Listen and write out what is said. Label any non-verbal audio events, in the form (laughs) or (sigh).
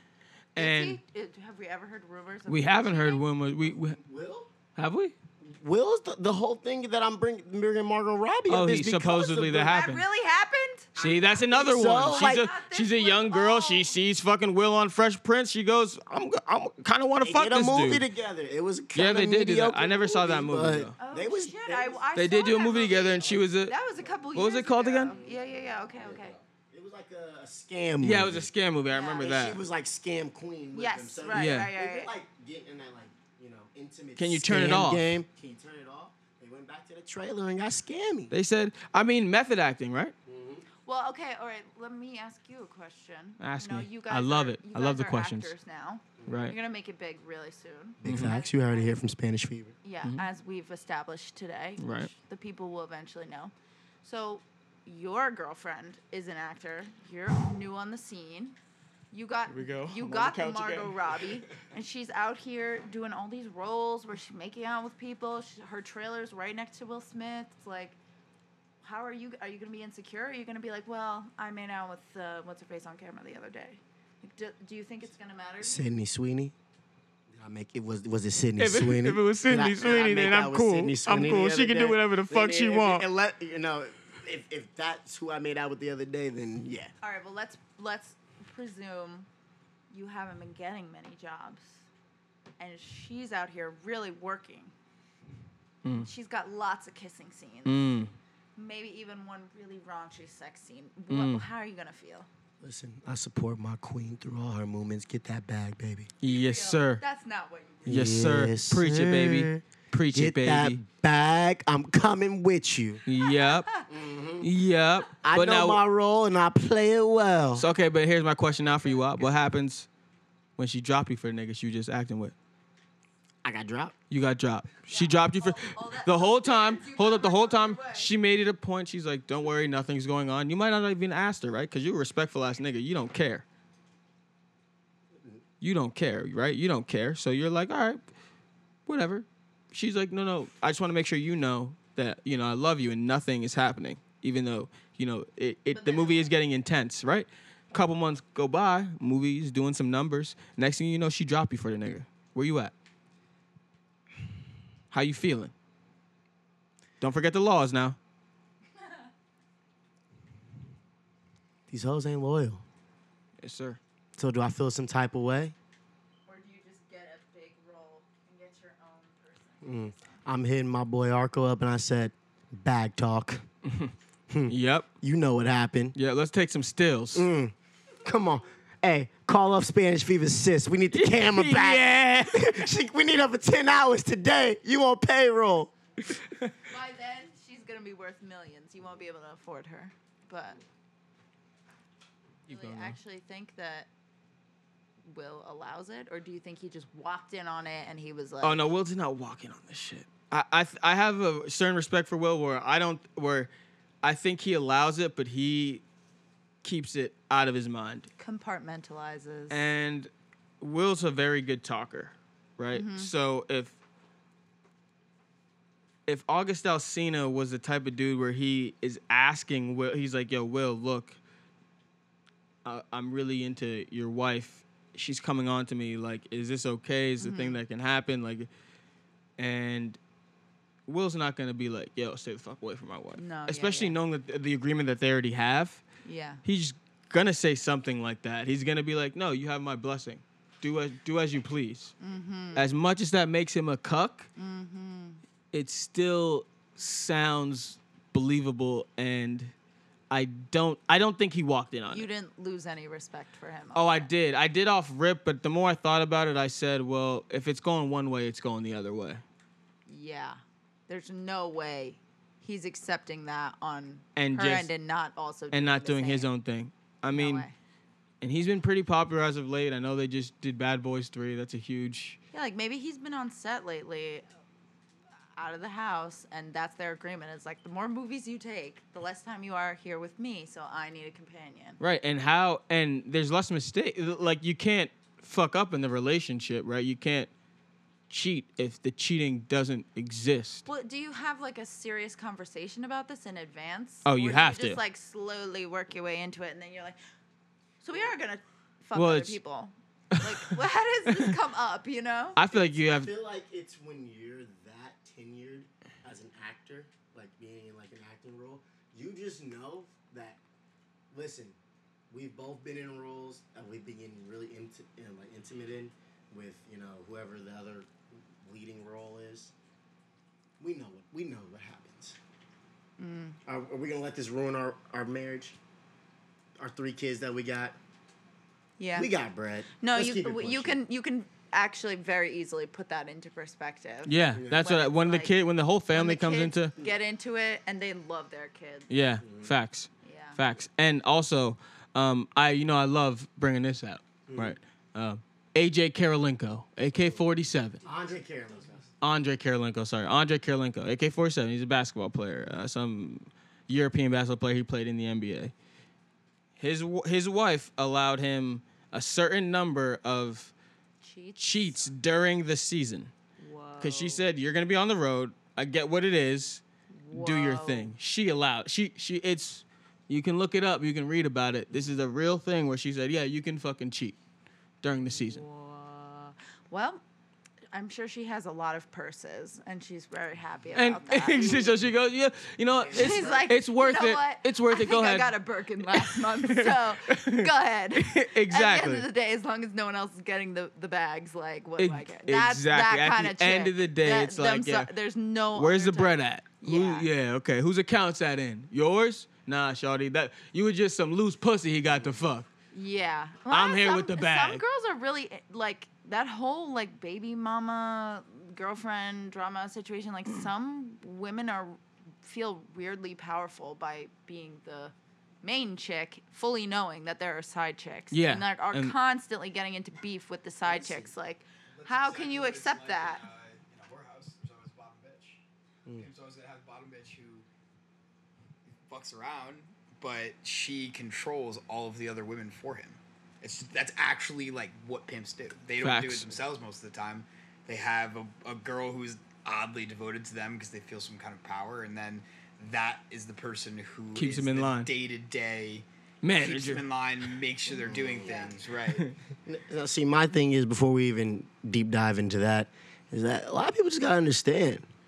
and he- uh, have we ever heard rumors? Of we him haven't heard cheating? rumors. We, we Will, have we? Will's the, the whole thing that I'm bringing, bringing Margot Robbie. Oh, up is he because of supposedly the- that That happened. really happened. See, that's another so, one. She's like- a she's a young girl. She Oh. sees fucking Will on Fresh Prince. She goes, I'm I'm kind of want They to fuck did a this movie dude. together. It was Yeah, kinda they did do that. mediocre I never saw that movie, but though. Oh They was, shit! they I, was- I They did saw do a that movie together, and she was a That was a couple. What was years it called ago. again? Yeah, yeah, yeah. Okay, okay. it was like a, a scam. yeah, it was movie. a scam movie. I remember And that. She was like scam queen. With Yes, him, so right, Yeah. right, They right, were right. like getting in that like you know intimate. Can you turn it scam off? Game. Can you turn it off? They went back to the trailer and got scammy. They said, I mean, method acting, right? Well, okay, all right. Let me ask you a question. Ask you know, me. You guys I love are- it. you I love guys the are questions. Actors now, Right. you're gonna make it big really soon. Big facts. You already hear from Spanish Fever. Yeah, as we've established today, Right. which the people will eventually know. So, your girlfriend is an actor. You're new on the scene. You got we go. I'm you on the got the couch Margot again. (laughs) Robbie, and she's out here doing all these roles where she's making out with people. She, her trailer's right next to Will Smith. It's like, how are you? Are you gonna be insecure? Are you gonna be like, well, I made out with uh, what's her face on camera the other day? Like, do, do you think it's gonna matter? to you? Sydney Sweeney. Did I make it? Was was it Sydney If it- Sweeney? if it was Did Sydney I- did I Sweeney, make then out I'm with cool. Sydney I'm Sweeney cool. the She other can do day? whatever the Then fuck if- she if- want. Unless you know, if if that's who I made out with the other day, then yeah. All right, well let's let's presume you haven't been getting many jobs, and she's out here really working. She's got lots of kissing scenes, maybe even one really raunchy sex scene. What, How are you gonna feel? Listen, I support my queen through all her movements. Get that bag, baby. Yes, sir. That's not what you. Yes, sir. Yes, Preach it, baby. sir. Preach Get it, baby. that bag. I'm coming with you. Yep. Yep. I but know now, my role and I play it well. so, okay, but here's my question now for you, Op. What happens when she dropped you for the nigga she was just acting with? I got dropped. You got dropped. She dropped you for All- all Oh, that- the whole time. You Hold got up, the her whole out of time. the way. She made it a point. She's like, "Don't worry, nothing's going on." You might not have even asked her, right? Because you're a respectful ass nigga. You don't care. You don't care, right? You don't care. So you're like, "All right, whatever." She's like, "No, no. I just want to make sure you know that you know I love you and nothing is happening, even though you know it. it the movie is getting intense, right?" Couple months go by, movie's doing some numbers. Next thing you know, she dropped you for the nigga. Where you at? How you feeling? Don't forget the laws now. These hoes ain't loyal. Yes, sir. So do I feel some type of way? Or do you just get a big role and get your own person? I'm hitting my boy Arco up and I said, bag talk. Yep. You know what happened. Yeah, let's take some stills. Come on. Hey, call up Spanish Fever sis. We need the camera back. yeah. (laughs) She- we need her for 10 hours today. You on payroll. By then, she's gonna be worth millions. You won't be able to afford her, but You really go now. actually think that Will allows it, or do you think he just walked in on it and he was like, Oh no, Will's not walking on this shit. I I, th- I have a certain respect for Will where I don't where I think he allows it, but he keeps it out of his mind. compartmentalizes? And Will's a very good talker, right? Mm-hmm. So if if August Alsina was the type of dude where he is asking Will, he's like, "Yo, Will, look, I, I'm really into your wife. She's coming on to me. Like, is this okay? Is the Mm-hmm. thing that can happen? Like, and." Will's not gonna be like, yo, stay the fuck away from my wife. No, yeah, Especially yeah. knowing that the agreement that they already have yeah. he's gonna say something like that. He's gonna be like, "No, you have my blessing. Do as do as you please." Mm-hmm. As much as that makes him a cuck, it still sounds believable, and I don't I don't think he walked in on You it. didn't lose any respect for him. Oh, I did. I did off rip, but the more I thought about it, I said, "Well, if it's going one way, it's going the other way." Yeah. There's no way he's accepting that on And her just- end and not also doing and not the doing his same. own thing. I No mean, way. and he's been pretty popular as of late. I know they just did Bad Boys 3. That's a huge Yeah, like maybe he's been on set lately, out of the house, and that's their agreement. It's like the more movies you take, the less time you are here with me, so I need a companion. Right, and how and there's less mistake. Like you can't fuck up in the relationship, right? You can't cheat if the cheating doesn't exist. Well, do you have like a serious conversation about this in advance? Oh, you Or do have you just to. like slowly work your way into it, and then you're like, so we are gonna fuck Well, other it's- people. Like, (laughs) well, how does this come up? You know? I feel like you I have feel like it's when you're that tenured as an actor, like being in like an acting role, you just know that. Listen, we've both been in roles that we've been getting really inti- you know, like intimate in with you know whoever the other leading role is. We know what we know what happens. Mm. Are, are we gonna let this ruin our, our marriage? Our three kids that we got. yeah. We got bread. No, Let's you keep it w- you pushing. can you can actually very easily put that into perspective. Yeah, that's When what I, it's when the like- kid when the whole When family the comes kids into get into it and they love their kids. Yeah, facts. Yeah. Facts. And also, um, I you know I love bringing this out, right? Um, AJ Karolinko, AK47. Andre Carol's house. Andre Karolinko, sorry, Andre Karolinko, AK 47. He's a basketball player, uh, some European basketball player. He played in the NBA. His w- his wife allowed him a certain number of Cheats. cheats during the season Whoa. because she said you're gonna be on the road. I get what it is. Do your Whoa. thing. She allowed. She she. It's you can look it up. You can read about it. This is a real thing where she said, yeah, you can fucking cheat during the season. Whoa. Well, I'm sure she has a lot of purses and she's very happy And (laughs) about that. so she goes, yeah, you know, it's, (laughs) She's like, it's worth "You know it. what? It's worth I it. Go think ahead. I got a Birkin (laughs) last month, so go ahead. At the Exactly. end of the day, as long as no one else is getting the, the bags, like what do I Ex- get? That's exactly. At that kind the of end of the day, it's like, yeah, there's no. Where's other the bread type. at? Who- Yeah. yeah, okay. Whose account's that in? Yours? Nah, Shawty. That you were just some loose pussy he got to fuck. Yeah. I'm Well, here with some- the bag. Some girls are really eh, like that whole like baby mama girlfriend drama (clears throat) situation. Like some women are feel weirdly powerful by being the main chick, fully knowing that there are side chicks. Yeah, And like are and- constantly getting into beef with the side Listen, chicks. Like how can you accept that? uh, In a, whorehouse, there's always a bottom bitch. Hmm. There's always gonna have a bottom bitch who fucks around, but she controls all of the other women for him. It's that's actually like what pimps do. They don't do it Facts. themselves most of the time. They have a, a girl who's oddly devoted to them because they feel some kind of power, and then that is the person who Keeps them in line. Day to day. Keeps Manager. them in line, makes sure (laughs) they're doing things right. Now, see, my thing is before we even deep dive into that, is that a lot of people just gotta understand,